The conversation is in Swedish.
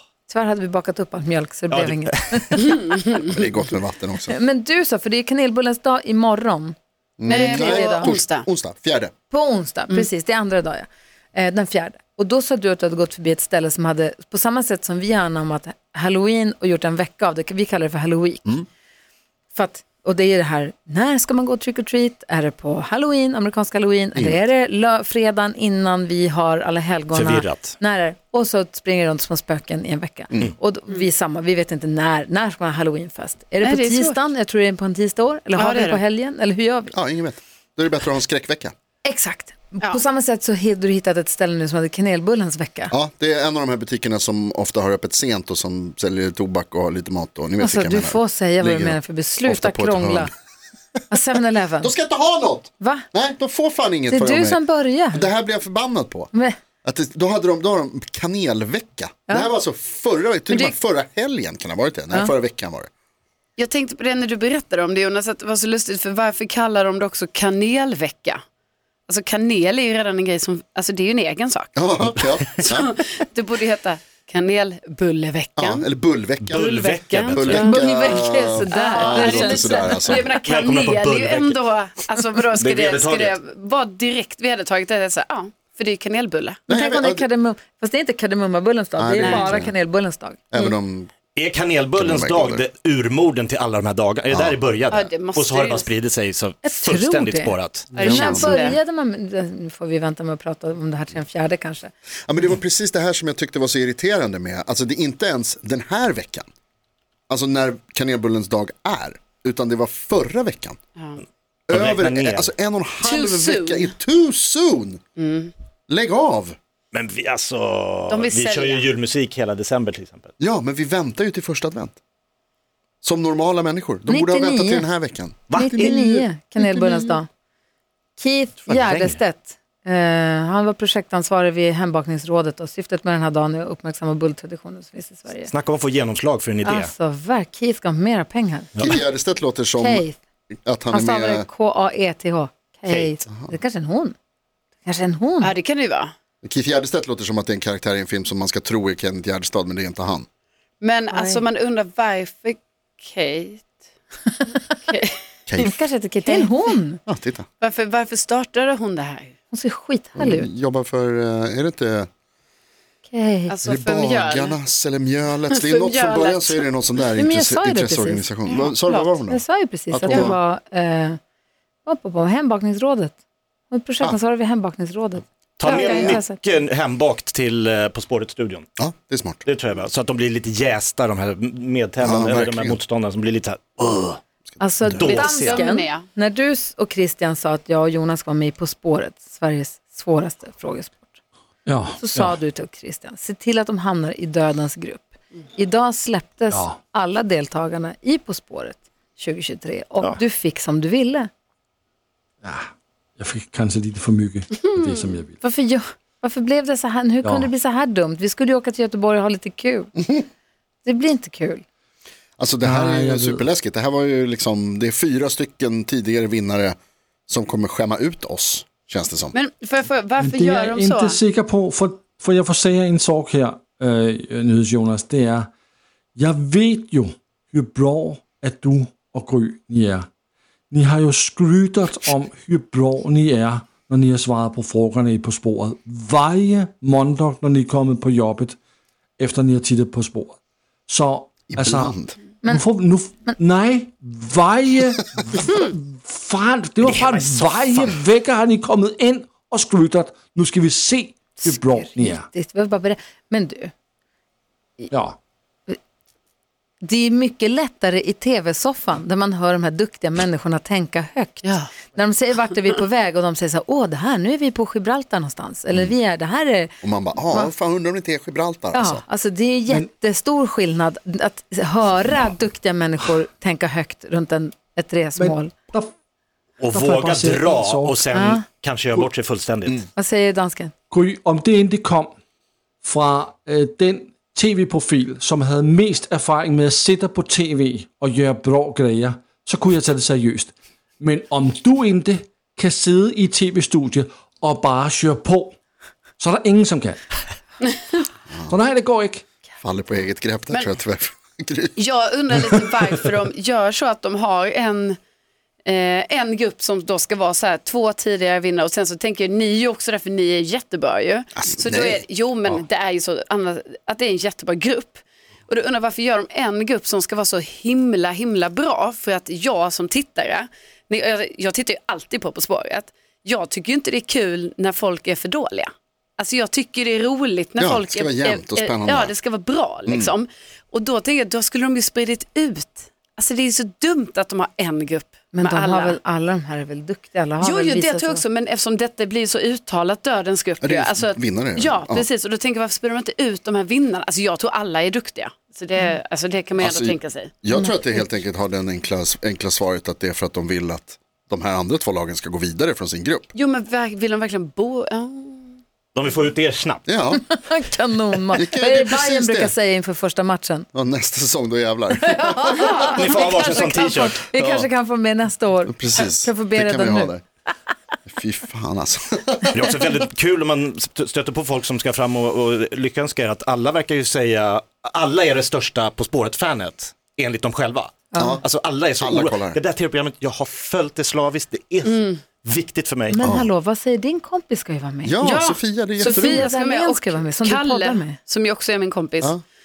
Tyvärr hade vi bakat upp allt mjölk så det Ja, blev det- inget. Men det är gott med vatten också. Men du sa, för det är kanelbullens dag imorgon. Nej, det är Nej, det då. Onsdag. Onsdag, fjärde. På onsdag, Mm. precis, det är andra dagen. Eh, den fjärde. Och då sa du att du hade gått förbi ett ställe som hade, på samma sätt som vi har anammat halloween och gjort en vecka av det, vi kallar det för halloween. Mm. För att, och det är det här, när ska man gå trick or treat? Är det på halloween, amerikansk halloween? Eller är det lö- fredagen innan vi har alla helgona? Förvirrat. När är det? Och så springer runt små spöken i en vecka. Mm. Och då, vi är samma, vi vet inte när, när ska man ha halloweenfest? Är det Nej, på det är svårt. tisdagen? Jag tror det är på en tisdag i år. Eller Ja, har vi det är det på det. helgen? Eller hur gör vi? Ja, ingen vet. Då är det bättre att ha en skräckvecka. Exakt. Ja. På samma sätt så hade du hittat ett ställe nu som hade kanelbullens vecka. Ja, det är en av de här butikerna som ofta har öppet sent och som säljer tobak och har lite mat. Och, ni vet alltså vilka jag du menar. får säga vad du Ligger menar för beslut. ofta Sluta på ett krångla. hörn. Ja, 7-Eleven. De ska inte ha något! Va? Nej, de får fan inget Det är för du mig. som börjar. Det här blev jag förbannad på. Men, Att det, då hade de, då hade de kanelvecka. Det här var alltså förra, till och med förra helgen kan det ha varit det. Nej, förra veckan var det. Jag tänkte på det när du berättade om det Jonas, att det var så lustigt för varför kallar de det också kanelvecka? Alltså kanel är ju redan en grej som, alltså det är ju en egen sak. Ja, ja, ja, Det borde heta kanelbulleveckan. ja. Eller bullveckan. Bullveckan. Bullveckan. Bullvecka. Bullevecka är sådär. Ja, Det det känns- låter sådär alltså. Jag menar Välkomna kanel på är ju bullveckan. ändå, alltså vadå, ska Det är det, ska det vedertaget. vara direkt vedertaget? Det är så här, ja, för det är ju kanelbulle. Nej, Tänk jag om det är vet- kardemum... Fast det är inte kardemummabullens dag, det är Nej, bara nej. kanelbullens dag. Även om, Är Oh kanelbullens dag det urmorden till alla de här dagarna? Är det där det började? Ja, det måste och så har det ju- bara spridit sig så Jag tror fullständigt det. spårat. Ja, det känns När som det. började man, nu får vi vänta med att prata om det här till den fjärde kanske. ja, men det var precis det här som jag tyckte var så irriterande med, alltså det är inte ens den här veckan. Alltså när kanelbullens dag är, utan det var förra veckan. De räknar Över, ner. alltså en och en halv Too soon. vecka, i- too soon! Lägg av! Men vi, alltså, De vi vill sälja. kör ju julmusik hela december till exempel. Ja, men vi väntar ju till första advent. Som normala människor. De borde ha 99. väntat till den här veckan. 99, kanelbullens dag. Keith var det längre. Gärdestedt, eh, han var projektansvarig vid hembakningsrådet och syftet med den här dagen är att uppmärksamma bulltraditionen som finns i Sverige. Snacka om att få genomslag E för en idé. Alltså verkligen, Keith ska ha mera pengar. Kit Gärdestedt låter som Keith, att han, han är stavar med, det K-A-E-T-H. E Keith, det kanske är en hon. Det kanske är en hon. Ja, det kan det ju vara. Keith Gärdestedt låter som att det är en karaktär i en film som man ska tro är Kent Gärdestad, men det är inte han. Men alltså man undrar varför Kate, Det Keith, kanske heter Keith, det är en hon. ja, titta. varför, varför startade hon det här? Hon ser skithärlig ut. Jobbar för, eh, är det inte, Keith. Alltså är det för mjöl. Bagarnas eller Mjölets? Det är För något från mjölet. början så är det någon sån där Nej, men jag sa ju intresse, det intresseorganisation. Vad sa du, vad var hon då? Jag sa ju precis att, Att hon det var var- eh, upp, upp, upp, hembakningsrådet. Hon är Ah. projektansvarig vid hembakningsrådet. Ta Öka med intresset. mycket hembakt till eh, På spåret-studion. Ja, det är smart. Det tror jag, va? så att de blir lite jästa de här medtävlande, Ja, eller de här verkligen. motståndarna som blir lite så här, Alltså Då ser dansken, jag. när du s- och Christian sa att jag och Jonas var med i På spåret, Sveriges svåraste frågesport, Ja, så sa du till Christian, se till att de hamnar i dödens grupp. Idag släpptes alla deltagarna i På spåret 2023 och du fick som du ville. jag fick kanske lite för mycket av det som jag ville. Varför, jag, varför blev det så här? Hur kunde det bli så här dumt? Vi skulle ju åka till Göteborg och ha lite kul. Det blir inte kul. Alltså det här Nej, är jag ju vet. superläskigt. Det här var ju liksom, det är fyra stycken tidigare vinnare som kommer skämma ut oss, känns det som. Men för, jag fråga, varför Det er gör jeg de så? ikke sikker på, for, for jeg forsager en sorg her, øh, Nydes Jonas, det er, jeg ved jo, hvor bra at du og Gry ni er. Ni har jo skrytet om, hvor bra ni er, når ni har svaret på frågerne i på sporet. Hver måndag, når ni er kommet på jobbet, efter ni har tittet på sporet. Så, Ibland. Men, nu får, nu, nej, varje... fan, det var fan varje vecka har ni kommit in och skrytat. Nu ska vi se hur bra ni är. Riktigt. Vi var bara beredd- Men du, Ja. det är mycket lättare i tv-soffan där man hör de här duktiga människorna tänka högt. Ja. När de säger vart är vi på väg och de säger så här, åh det här, nu är vi på Gibraltar någonstans. Eller vi är, det här är, Och man bara, ja, fan undrar om det inte är Gibraltar ja, alltså. alltså det är jättestor skillnad att höra duktiga människor tänka högt runt en, ett resmål. Der, och får jag våga bara säga en dra sak? och sen kanske göra bort sig fullständigt. Vad säger dansken? Gry, om det inte kom fra øh, den tv-profil, som havde mest erfaring med at sidde på tv og gøre bra grejer, så kunne jeg tage det seriøst. Men om du ikke kan sidde i tv-studiet og bare køre på, så er der ingen, som kan. Så nej, det går ikke. Faller på eget grepp där tror jag tyvärr. Gry. Jag undrar lite varför de gör så att de har en, eh, en grupp som då ska vara så här, två tidigare vinnare och sen så tänker jag, ni är ju också där för ni är jättebra ju. Alltså, så då är, nej. jo men det är ju så annars- att det är en jättebra grupp. Och då undrar jag, varför gör de en grupp som ska vara så himla himla bra för att jag som tittare, ni- jag, jag tittar ju alltid på På spåret, jag tycker ju inte det är kul när folk är för dåliga. Alltså jag tycker det är roligt när Ja, det folk ska vara jämnt och är, spännande. Ja, det ska vara bra liksom. Och då tänker jag, då skulle de ju spridit ut. Alltså det är så dumt att de har en grupp Men med de alla. har väl, alla de här är väl duktiga? Alla har Jo, väl jo det visat tror jag sig- också, men eftersom detta blir så uttalat dödens grupp. Ja, det är ju. alltså ju att- vinnare, Ja, ja. precis. Och då tänker jag, varför spelar de inte ut de här vinnarna? Alltså jag tror alla är duktiga. Så det, Mm. alltså, det kan man ju Alltså, ändå tänka sig. Jag tror att det helt enkelt har den enkla, enkla svaret att det är för att de vill att de här andra två lagen ska gå vidare från sin grupp. Jo, men ver- vill de verkligen bo? Ja. De vill få ut er snabbt. Ja, Kanonmatch. Vilken- Vad är det precis Bayern brukar det. säga inför första matchen? och nästa säsong då jävlar. Ni får ha varsin sån kan få, t-shirt. vi Ja. kanske kan få med nästa år. Precis, Kan få be det kan vi redan nu. ha där. Fy fan alltså. Det är också väldigt kul om man st- stöter på folk som ska fram och, och lyckönska att alla verkar ju säga, alla är det största På spåret-fanet, enligt dem själva. Alltså alla är så Alla oro- kollar. Det där tv-programmet, jag har följt det slaviskt, det är Mm. viktigt för mig. Men hallå, vad säger din kompis ska ju vara med? Ja, Sofia, det är jätteroligt. Sofia ska vara med Dahlen och ska vara med, som du poddar Kalle, med. som ju också är min kompis.